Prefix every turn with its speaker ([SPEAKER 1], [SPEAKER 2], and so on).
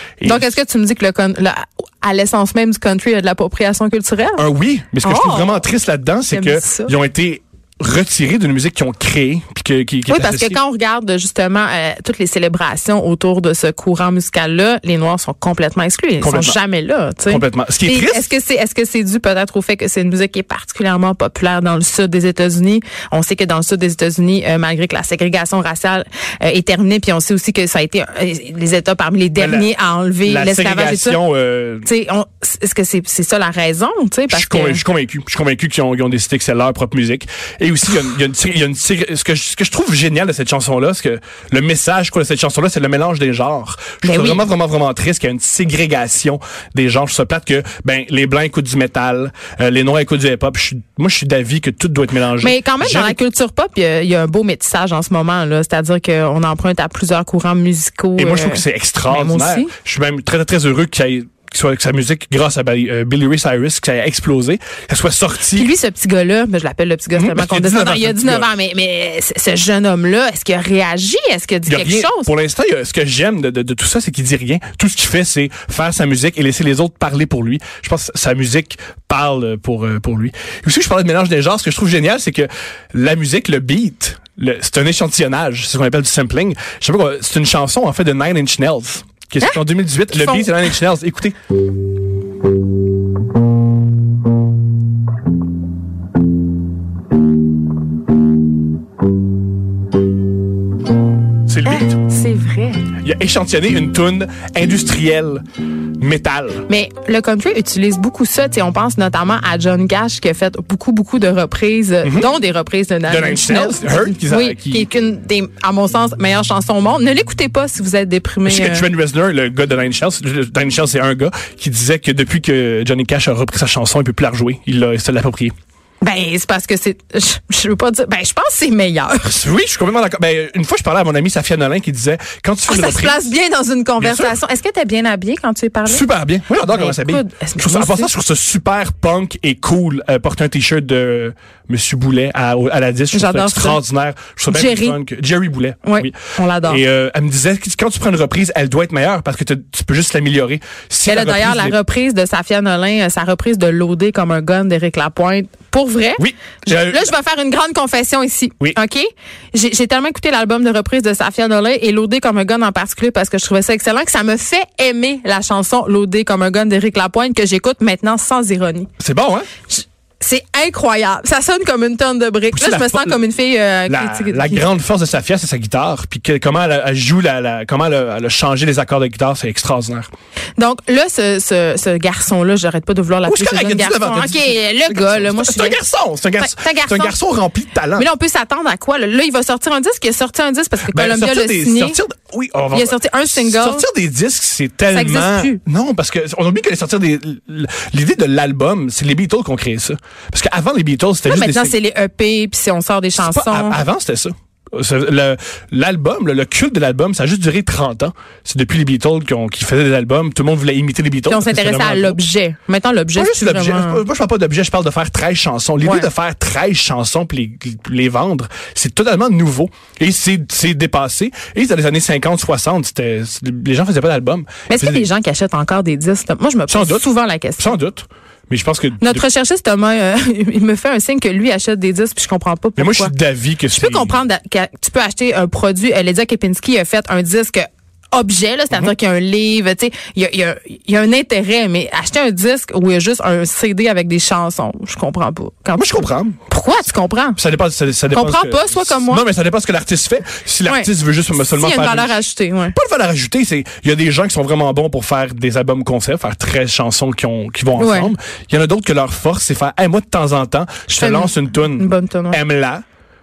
[SPEAKER 1] Et
[SPEAKER 2] Donc, est-ce que tu me dis que le, con- le- à l'essence même du country, il y a de l'appropriation culturelle?
[SPEAKER 1] un oui, mais ce que je
[SPEAKER 2] Oh!
[SPEAKER 1] trouve vraiment triste là-dedans, c'est
[SPEAKER 2] J'aime
[SPEAKER 1] que
[SPEAKER 2] ça.
[SPEAKER 1] ils ont été retirés d'une musique qu'ils ont créée, puis que- qui, qui est
[SPEAKER 2] Oui, parce que
[SPEAKER 1] associée-
[SPEAKER 2] quand on regarde justement euh, toutes les célébrations autour de ce courant musical-là, les Noirs sont complètement exclus. Ils
[SPEAKER 1] Complètement.
[SPEAKER 2] sont jamais là. tu sais.
[SPEAKER 1] Complètement. Ce qui est
[SPEAKER 2] Puis,
[SPEAKER 1] triste-
[SPEAKER 2] Est-ce que c'est est-ce que c'est dû peut-être au fait que c'est une musique qui est particulièrement populaire dans le sud des États-Unis On sait que dans le sud des États-Unis, euh, malgré que la ségrégation raciale euh, est terminée, puis on sait aussi que ça a été euh, les États parmi les
[SPEAKER 1] la-
[SPEAKER 2] derniers à enlever
[SPEAKER 1] la
[SPEAKER 2] l'esclavage et tout ça.
[SPEAKER 1] ségrégation, euh,
[SPEAKER 2] Tu sais, on- Est-ce que c'est c'est ça la raison tu sais,
[SPEAKER 1] Je
[SPEAKER 2] parce
[SPEAKER 1] suis, convaincu,
[SPEAKER 2] que-
[SPEAKER 1] je suis convaincu. Je suis convaincu qu'ils ont, qu'ils ont décidé que c'est leur propre musique. Et aussi, il y a une- il y a une, tir- il y a une tir- ce, que je, ce que je trouve génial de cette chanson-là, c'est que le message quoi, de cette chanson-là, c'est le mélange des genres. Je
[SPEAKER 2] Ben
[SPEAKER 1] trouve
[SPEAKER 2] oui.
[SPEAKER 1] vraiment, vraiment, vraiment triste qu'il y ait une ségrégation des genres. Je trouve ça plate que ben, les blancs écoutent du métal, euh, les noirs écoutent du hip-hop. Je suis- Moi, je suis d'avis que tout doit être mélangé.
[SPEAKER 2] Mais quand même, dans
[SPEAKER 1] J'aime-
[SPEAKER 2] la culture pop, il y a- il y, a un beau métissage en ce moment. là. C'est-à-dire qu'on emprunte à plusieurs courants musicaux.
[SPEAKER 1] Et moi, je
[SPEAKER 2] euh,
[SPEAKER 1] trouve que c'est
[SPEAKER 2] mais moi
[SPEAKER 1] extraordinaire.
[SPEAKER 2] aussi.
[SPEAKER 1] Je suis même très, très, très heureux qu'il y ait- qu'il soit, que sa musique, grâce à Billy- euh, Billy Ray Cyrus, que ça ait explosé, qu'elle soit sortie.
[SPEAKER 2] Puis lui, ce petit gars-là, ben, je l'appelle le petit gars, c'est tellement
[SPEAKER 1] Mhm, parce qu'il
[SPEAKER 2] qu'on
[SPEAKER 1] a 19
[SPEAKER 2] descend.
[SPEAKER 1] ans,
[SPEAKER 2] Il a
[SPEAKER 1] ce petit
[SPEAKER 2] 19
[SPEAKER 1] gars.
[SPEAKER 2] ans, mais, mais c- ce jeune homme-là, est-ce qu'il a réagi? Est-ce qu'il a dit
[SPEAKER 1] Il y a
[SPEAKER 2] quelque
[SPEAKER 1] rien.
[SPEAKER 2] chose?
[SPEAKER 1] Pour l'instant, il y a- ce que j'aime de, de- de tout ça, c'est qu'il dit rien. Tout ce qu'il fait, c'est faire sa musique et laisser les autres parler pour lui. Je pense que sa musique parle pour, euh, pour lui. Et aussi, je parlais de mélange des genres. Ce que je trouve génial, c'est que la musique, le beat, le- c'est un échantillonnage. C'est ce qu'on appelle du sampling. Je sais pas quoi. C'est une chanson, en fait, de Nine Inch Nails. Qui est sortie en 2018. Le
[SPEAKER 2] Hein? font-
[SPEAKER 1] beat, c'est Nine Inch Nails. Écoutez. C'est le beat.
[SPEAKER 2] C'est vrai.
[SPEAKER 1] Il a échantillonné une toune industrielle métal.
[SPEAKER 2] Mais le country utilise beaucoup ça. Tu sais, on pense notamment à John Cash qui a fait beaucoup, beaucoup de reprises, euh, dont des reprises de
[SPEAKER 1] Mhm. De
[SPEAKER 2] Nine Inch Nails.
[SPEAKER 1] Hurt, qui-
[SPEAKER 2] Oui,
[SPEAKER 1] qui-
[SPEAKER 2] qui est une des, à mon sens, meilleures chansons au monde. Ne l'écoutez pas si vous êtes déprimé.
[SPEAKER 1] Je sais que
[SPEAKER 2] euh,
[SPEAKER 1] Trent Reznor, le gars de Nine Inch Nails, le- Nine Inch Nails, c'est un gars qui disait que depuis que Johnny Cash a repris sa chanson, il peut plus la rejouer. Il l'a, il se l'est approprié.
[SPEAKER 2] Ben, c'est parce que c'est. Je, je veux pas dire. Ben, je pense que c'est meilleur.
[SPEAKER 1] Oui, je suis complètement d'accord. Ben, une fois, je parlais à mon amie Safia Nolin qui disait quand tu fais une
[SPEAKER 2] Ah, ça se place
[SPEAKER 1] reprise.
[SPEAKER 2] bien dans une conversation. Est-ce que t'es bien habillé quand tu es parlé?
[SPEAKER 1] Super bien. Oui, j'adore
[SPEAKER 2] Ben,
[SPEAKER 1] comment ça s'habille.
[SPEAKER 2] écoute, est-ce
[SPEAKER 1] Je trouve ça-
[SPEAKER 2] que
[SPEAKER 1] En passant,
[SPEAKER 2] moi
[SPEAKER 1] je trouve ça super punk et cool. euh, porter un t-shirt de Monsieur Boulet à, au- à la 10. Je trouve ça
[SPEAKER 2] J'adore ça.
[SPEAKER 1] extraordinaire. Je trouve ça bien
[SPEAKER 2] Jerry.
[SPEAKER 1] plus punk. Jerry Boulet.
[SPEAKER 2] Oui, on l'adore.
[SPEAKER 1] Et euh, elle me disait que quand tu prends une reprise, elle doit être meilleure parce que te- tu peux juste l'améliorer. Si
[SPEAKER 2] Elle a d'ailleurs
[SPEAKER 1] reprise
[SPEAKER 2] la
[SPEAKER 1] n'est-
[SPEAKER 2] reprise de Safia Nolin, euh, sa reprise de Laudé comme un gun d'Éric Lapointe. Pour vrai?
[SPEAKER 1] Oui.
[SPEAKER 2] Je-
[SPEAKER 1] Euh,
[SPEAKER 2] là, je vais faire une grande confession ici.
[SPEAKER 1] Oui.
[SPEAKER 2] OK? J'ai j'ai tellement écouté l'album de reprise de Safia Nolin et Laudé comme un gun en particulier parce que je trouvais ça excellent que ça me fait aimer la chanson Laudé comme un gun d'Éric Lapointe que j'écoute maintenant sans ironie.
[SPEAKER 1] C'est bon, hein?
[SPEAKER 2] C'est incroyable. Ça sonne comme une tonne de briques.
[SPEAKER 1] Aussi,
[SPEAKER 2] Là,
[SPEAKER 1] la
[SPEAKER 2] je me sens
[SPEAKER 1] fo-
[SPEAKER 2] comme une fille euh,
[SPEAKER 1] La,
[SPEAKER 2] qui- qui-
[SPEAKER 1] la
[SPEAKER 2] qui-
[SPEAKER 1] grande force de Safia, c'est sa guitare. Puis que- comment elle, a- elle joue, la, la- comment elle a, elle a changé les accords de guitare, c'est extraordinaire.
[SPEAKER 2] Donc là, ce, ce, ce garçon-là, j'arrête pas de vouloir l'appeler
[SPEAKER 1] Oui, c'est
[SPEAKER 2] ce
[SPEAKER 1] correct,
[SPEAKER 2] jeune
[SPEAKER 1] il y a
[SPEAKER 2] garçon.
[SPEAKER 1] 19 ans,
[SPEAKER 2] OK,
[SPEAKER 1] t'as dit-
[SPEAKER 2] le gars, là, moi, je suis
[SPEAKER 1] C'est un garçon. C'est un garçon.
[SPEAKER 2] C'est un garçon.
[SPEAKER 1] C'est un garçon rempli de talent.
[SPEAKER 2] Mais là, on peut s'attendre à quoi? Là, Là, il va sortir un disque. Il a sorti un disque parce que
[SPEAKER 1] Ben,
[SPEAKER 2] Columbia l'a
[SPEAKER 1] des-
[SPEAKER 2] signé.
[SPEAKER 1] sortir de- oui, on va-
[SPEAKER 2] Il a sorti un single.
[SPEAKER 1] Sortir des disques, c'est tellement.
[SPEAKER 2] Ça existe plus.
[SPEAKER 1] Non, parce que on oublie que les sortir des. L'idée de l'album, c'est les Beatles qui ont créé ça. Parce qu'avant les Beatles, c'était
[SPEAKER 2] Là,
[SPEAKER 1] juste
[SPEAKER 2] maintenant,
[SPEAKER 1] des.
[SPEAKER 2] c'est les EP, puis c'est- on sort des chansons.
[SPEAKER 1] C'est pas- a- avant, c'était ça. Ça- le- L'album, le, le culte de l'album, ça a juste duré 30 ans. C'est depuis les Beatles qu'on- qui faisaient des albums. Tout le monde voulait imiter les Beatles.
[SPEAKER 2] Puis on
[SPEAKER 1] parce que
[SPEAKER 2] s'intéressait
[SPEAKER 1] c'était
[SPEAKER 2] à
[SPEAKER 1] vraiment-
[SPEAKER 2] l'objet. Maintenant, l'objet,
[SPEAKER 1] Pas
[SPEAKER 2] c'est
[SPEAKER 1] juste l'objet.
[SPEAKER 2] vraiment-
[SPEAKER 1] Moi, je parle pas d'objet, je parle de faire 13 chansons. L'idée
[SPEAKER 2] Ouais.
[SPEAKER 1] de faire 13 chansons puis les, puis les vendre, c'est totalement nouveau. Et c'est c'est dépassé. Et dans les années 50, 60, c'était- les gens faisaient pas d'album.
[SPEAKER 2] Mais est-ce qu'il y a
[SPEAKER 1] Ils faisaient
[SPEAKER 2] des gens qui achètent encore des disques? Moi, je me
[SPEAKER 1] Sans
[SPEAKER 2] pose
[SPEAKER 1] doute.
[SPEAKER 2] souvent la question.
[SPEAKER 1] Sans doute. Mais je pense que.
[SPEAKER 2] Notre recherchiste, Thomas, euh, il me fait un signe que lui achète des disques, puis je comprends pas pourquoi.
[SPEAKER 1] mais moi, je suis d'avis que
[SPEAKER 2] Je peux comprendre d'a- que tu peux acheter un produit. Euh, Lydia Kepinski a fait un disque objet, là, c'est-à-dire
[SPEAKER 1] Mhm.
[SPEAKER 2] qu'il y a un livre, tu sais, il y a, il y a- il y a un intérêt, mais acheter un disque où il y a juste un CD avec des chansons, je comprends pas. Quand-
[SPEAKER 1] Moi, je comprends.
[SPEAKER 2] Pourquoi tu comprends?
[SPEAKER 1] Ça dépend. Ça, ça dépend
[SPEAKER 2] Comprends
[SPEAKER 1] ce que-
[SPEAKER 2] pas, sois comme moi.
[SPEAKER 1] Non, mais ça dépend ce que l'artiste fait. Si l'artiste
[SPEAKER 2] Ouais.
[SPEAKER 1] veut juste
[SPEAKER 2] S'il
[SPEAKER 1] seulement
[SPEAKER 2] y a une
[SPEAKER 1] faire.
[SPEAKER 2] valeur ajoutée, ouais.
[SPEAKER 1] pas de valeur ajoutée, c'est il y a des gens qui sont vraiment bons pour faire des albums concept, faire 13 chansons qui ont qui vont
[SPEAKER 2] Ouais.
[SPEAKER 1] ensemble. Il y en a d'autres que leur force c'est faire hey, moi de temps en temps, je te
[SPEAKER 2] fais une-
[SPEAKER 1] lance une tune.
[SPEAKER 2] une bonne tune, ouais.
[SPEAKER 1] Aime-la.